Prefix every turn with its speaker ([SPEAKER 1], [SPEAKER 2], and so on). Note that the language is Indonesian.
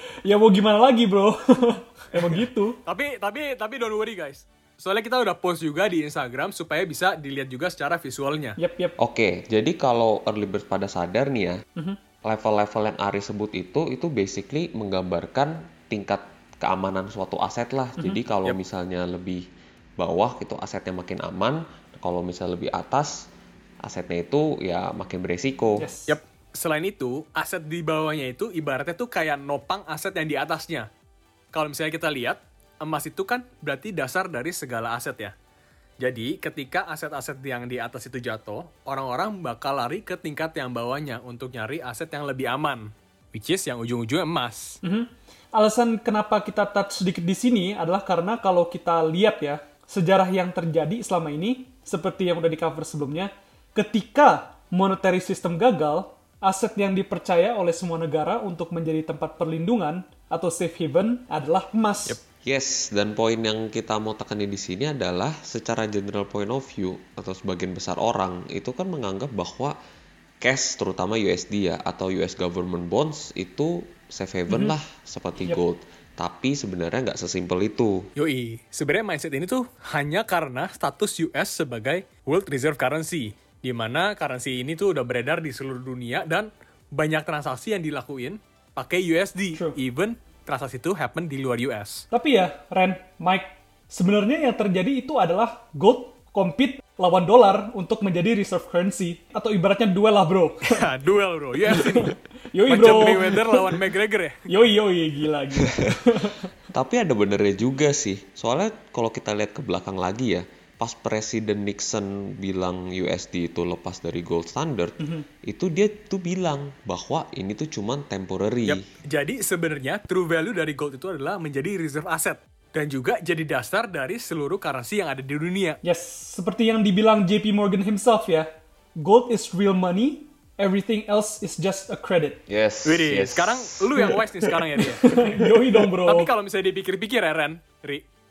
[SPEAKER 1] Ya mau gimana lagi, bro? Emang gitu.
[SPEAKER 2] tapi tapi tapi don't worry guys. Soalnya kita udah post juga di Instagram supaya bisa dilihat juga secara visualnya.
[SPEAKER 1] Yep, yep.
[SPEAKER 3] Oke, jadi kalau early birds pada sadar nih ya, level-level yang Ari sebut itu itu basically menggambarkan tingkat keamanan suatu aset lah. Jadi kalau
[SPEAKER 2] Yep.
[SPEAKER 3] misalnya lebih bawah itu asetnya makin aman, kalau misalnya lebih atas asetnya itu ya makin beresiko.
[SPEAKER 1] Yes.
[SPEAKER 2] Yap. Selain itu, aset di bawahnya itu ibaratnya tuh kayak nopang aset yang di atasnya. Kalau misalnya kita lihat, emas itu kan berarti dasar dari segala aset ya. Jadi, ketika aset-aset yang di atas itu jatuh, orang-orang bakal lari ke tingkat yang bawahnya untuk nyari aset yang lebih aman. Which is yang ujung-ujungnya emas.
[SPEAKER 1] Mhm. Alasan kenapa kita touch sedikit di sini adalah karena kalau kita lihat ya, sejarah yang terjadi selama ini, seperti yang udah di cover sebelumnya, ketika monetary system gagal, aset yang dipercaya oleh semua negara untuk menjadi tempat perlindungan atau safe haven adalah emas.
[SPEAKER 2] Yep.
[SPEAKER 3] Yes, dan poin yang kita mau tekani di sini adalah secara general point of view atau sebagian besar orang itu kan menganggap bahwa cash terutama USD ya atau US government bonds itu safe haven lah seperti
[SPEAKER 1] Yep.
[SPEAKER 3] gold. Tapi sebenarnya nggak sesimpel itu.
[SPEAKER 2] Yoi, sebenarnya mindset ini tuh hanya karena status US sebagai World Reserve Currency, di mana currency ini tuh udah beredar di seluruh dunia dan banyak transaksi yang dilakuin pakai USD,
[SPEAKER 1] True.
[SPEAKER 2] even transaksi itu happen di luar US.
[SPEAKER 1] Tapi ya, Ren, Mike, sebenarnya yang terjadi itu adalah gold compete lawan dolar untuk menjadi reserve currency atau ibaratnya duel lah, bro.
[SPEAKER 2] Duel bro, UFC nih.
[SPEAKER 1] Yoi,
[SPEAKER 2] Macam
[SPEAKER 1] bro.
[SPEAKER 2] Mayweather lawan McGregor ya.
[SPEAKER 1] Yoi, yoi, gila, gila.
[SPEAKER 3] Tapi ada benernya juga sih. Soalnya kalau kita lihat ke belakang lagi ya, pas Presiden Nixon bilang USD itu lepas dari gold standard, itu dia tuh bilang bahwa ini tuh cuman temporary.
[SPEAKER 2] Yap. Jadi sebenarnya true value dari gold itu adalah menjadi reserve asset dan juga jadi dasar dari seluruh currency yang ada di dunia.
[SPEAKER 1] Yes, seperti yang dibilang JP Morgan himself ya, gold is real money, everything else is just a credit.
[SPEAKER 3] Yes.
[SPEAKER 2] Widih,
[SPEAKER 3] yes.
[SPEAKER 2] sekarang lu yang wise nih sekarang ya dia.
[SPEAKER 1] Yoi dong, bro.
[SPEAKER 2] Tapi kalau misalnya dipikir-pikir ya Ren, Ri,